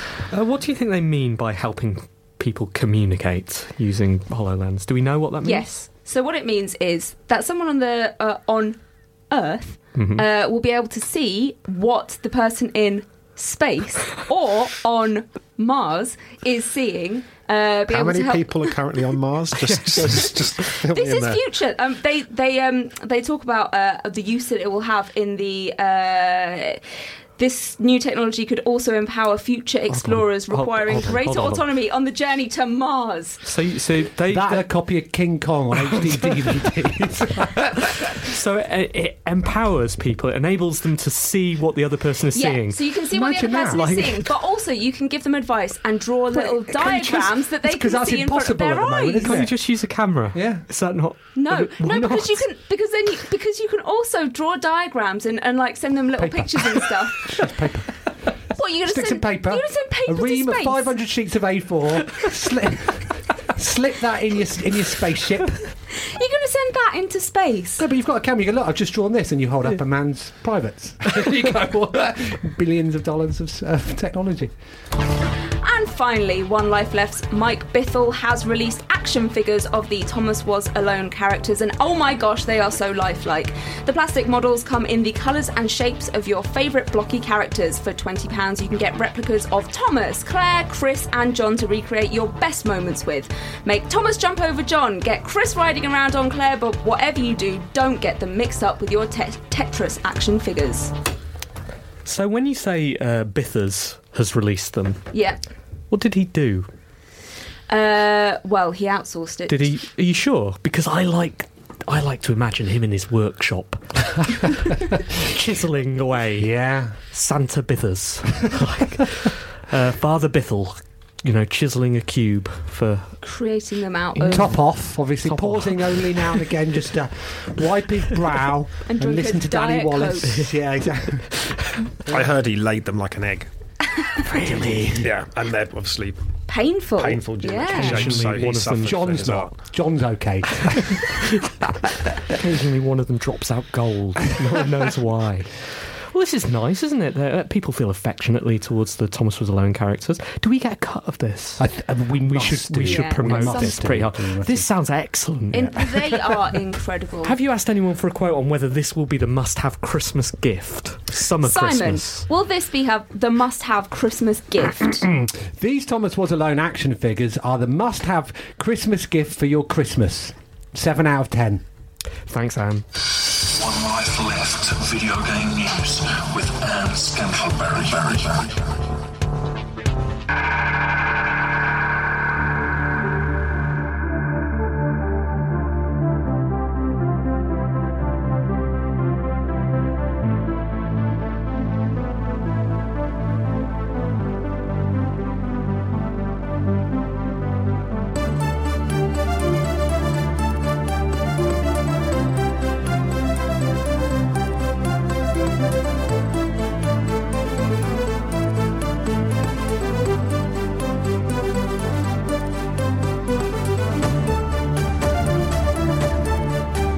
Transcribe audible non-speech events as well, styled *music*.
Uh, what do you think they mean by helping people communicate using Hololens? Do we know what that means? Yes. So what it means is that someone on the uh, on Earth Mm-hmm. uh, will be able to see what the person in space or on Mars is seeing. Uh, How many people are currently on Mars? *laughs* Just, just, just This is there. future. Um, they they um they talk about uh, the use that it will have in the. Uh, this new technology could also empower future explorers Hold on, requiring hold on, greater on. autonomy on the journey to Mars. So, so they, That they- and a copy of King Kong on HD DVDs. *laughs* *laughs* so it, it empowers people. It enables them to see what the other person is Yeah, seeing. so you can see Imagine what the that, other person like- is seeing, but also you can give them advice and draw little can you just- diagrams that they can that's see in front of impossible their at the moment, eyes. Can't you just use a camera? Yeah. Is that not? No, Why no, because not? you can because then you, because you can also draw diagrams and, and like send them little Paper. pictures and stuff. *laughs* paper. *laughs* What you gonna Sticks send? and paper. You're gonna send paper a ream to of space. 500 sheets of A4. slip, slip that in your in your spaceship. You're gonna send that into space. No, but you've got a camera. You go, look, I've just drawn this, and you hold up a man's privates. *laughs* you go, *laughs* billions of dollars of uh, technology. And finally, One Life Left's Mike Bithell has released action figures of the Thomas Was Alone characters, and oh my gosh, they are so lifelike. The plastic models come in the colours and shapes of your favourite blocky characters. For £20, you can get replicas of Thomas, Claire, Chris, and John to recreate your best moments with. Make Thomas jump over John, get Chris riding around on Claire, but whatever you do, don't get them mixed up with your te- Tetris action figures. So when you say uh, Bithers has released them, Yeah. what did he do? Uh, well, he outsourced it. Did he? Are you sure? Because I like. I like to imagine him in his workshop, *laughs* chiseling away. Yeah. Santa Bithers, like, uh, Father Bithell, you know, chiseling a cube for. creating them out of Top off, obviously. Top pausing only now and again just to wipe his brow And and, listen to Danny Diet Wallace. *laughs* yeah, exactly. I heard he laid them like an egg. Really? Yeah, and they're obviously painful. painful Yeah. shapes. So Occasionally one of them- suffered John's as well. not. John's okay. *laughs* Occasionally, one of them drops out gold. No one knows why. Well, this is nice, isn't it? Uh, people feel affectionately towards the Thomas Was Alone characters. Do we get a cut of this? I th- uh, we we should do. we should Yeah, promote we this pretty hard. This sounds excellent. In, they are incredible. Have you asked anyone for a quote on whether this will be the must-have Christmas gift? Summer Simon, Christmas. will this be have the must-have Christmas gift? *clears throat* These Thomas Was Alone action figures are the must have Christmas gift for your Christmas. 7 out of 10. Thanks, Anne. One Life Left video game news with Anne Scantlebury.